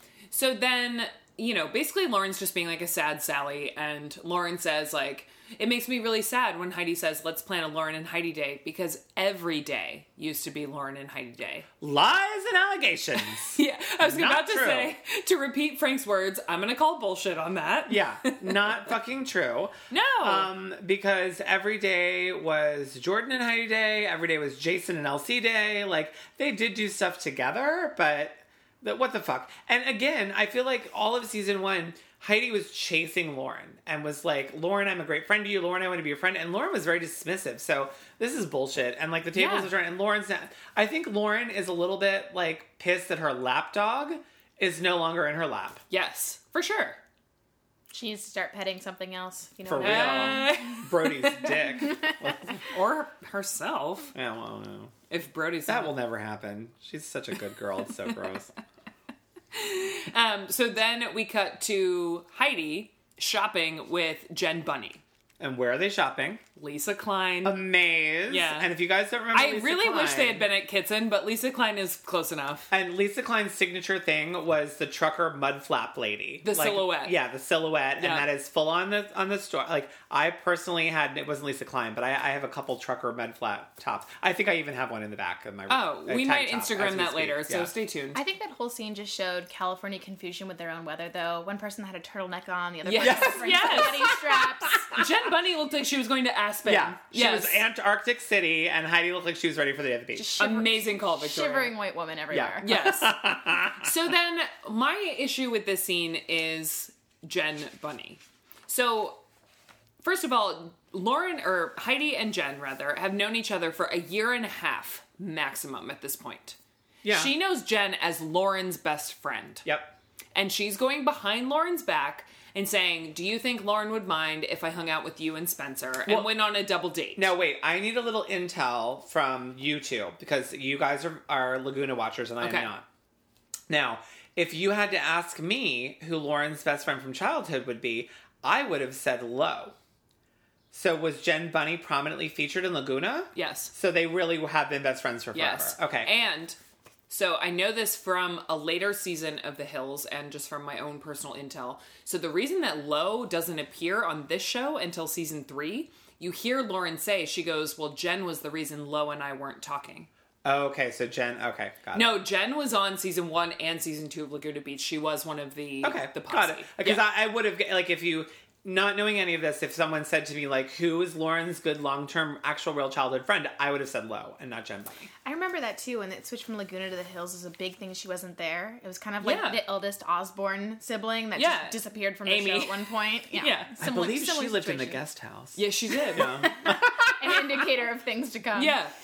So then, you know, basically Lauren's just being like a sad Sally, and Lauren says, like, it makes me really sad when Heidi says, let's plan a Lauren and Heidi day, because every day used to be Lauren and Heidi day. Lies and allegations. Yeah, I was Not about to true. say, to repeat Frank's words, I'm gonna call bullshit on that. yeah, not fucking true. No! Um, because every day was Jordan and Heidi day. Every day was Jason and Elsie day. Like they did do stuff together, but the, what the fuck? And again, I feel like all of season one, Heidi was chasing Lauren and was like, "Lauren, I'm a great friend to you. Lauren, I want to be your friend." And Lauren was very dismissive. So this is bullshit. And like the tables Yeah. are turned. And Lauren's not. I think Lauren is a little bit like pissed that her lapdog is no longer in her lap. yes, for sure. she needs to start petting something else. You know For what I real. mean? Yeah. Uh, Brody's dick. or herself, I don't know. if Brody's That will never happen. She's such a good girl. It's so gross. Um, so then we cut to Heidi shopping with Jen Bunny, And where are they shopping? Lisa Klein. A maze. Yeah. And if you guys don't remember, I Lisa really wish they had Klein- been at Kitson, but Lisa Klein is close enough. And Lisa Klein's signature thing was the trucker mud flap lady, The silhouette. Yeah, the silhouette, Yeah. and that is full on the on the store. Like I personally had it wasn't Lisa Klein, but I, I have a couple trucker mud flap tops. I think I even have one in the back of my. Oh, uh, we tank might top as Instagram we that speak. later, so Yeah. stay tuned. I think that whole scene just showed California confusion with their own weather, though. One person had a turtleneck on, the other Yes. person had Yes. body straps. Jen Bunny looked like she was going to Aspen. Yeah, she yes. was Antarctic City, and Heidi looked like she was ready for the day of the beach. Shiver- Amazing call, Victoria. Shivering white woman everywhere. Yes. so then my issue with this scene is Jen Bunny. So first of all, Lauren or Heidi and Jen rather have known each other for a year and a half maximum at this point. yeah, She knows Jen as Lauren's best friend. Yep. And she's going behind Lauren's back and saying, "Do you think Lauren would mind if I hung out with you and Spencer and went on a double date?" Now wait, I need a little intel from you two because you guys are, are Laguna watchers and I Okay. am not. Now, if you had to ask me who Lauren's best friend from childhood would be, I would have said Low. So was Jen Bunny prominently featured in Laguna? Yes. So they really have been best friends for forever. Yes. Okay. And so I know this from a later season of The Hills and just from my own personal intel. So the reason that Lo doesn't appear on this show until season three, you hear Lauren say, she goes, Well, Jen was the reason Lo and I weren't talking. okay. So Jen. Okay. Got it. No, Jen was on season one and season two of Laguna Beach. She was one of the Okay. the posse. got it. Because I, I would have like if you. Not knowing any of this, if someone said to me like, "Who is Lauren's good long-term, actual, real childhood friend?" I would have said Low and not Jen Bunny. I remember that too when it switched from Laguna to the Hills was a big thing. She wasn't there. It was kind of like Yeah. the eldest Osborne sibling that Yeah. just disappeared from Amy. the show at one point. Yeah, Yeah. I I believe she lived in the situation. guest house. yeah, she did. An indicator of things to come. yeah.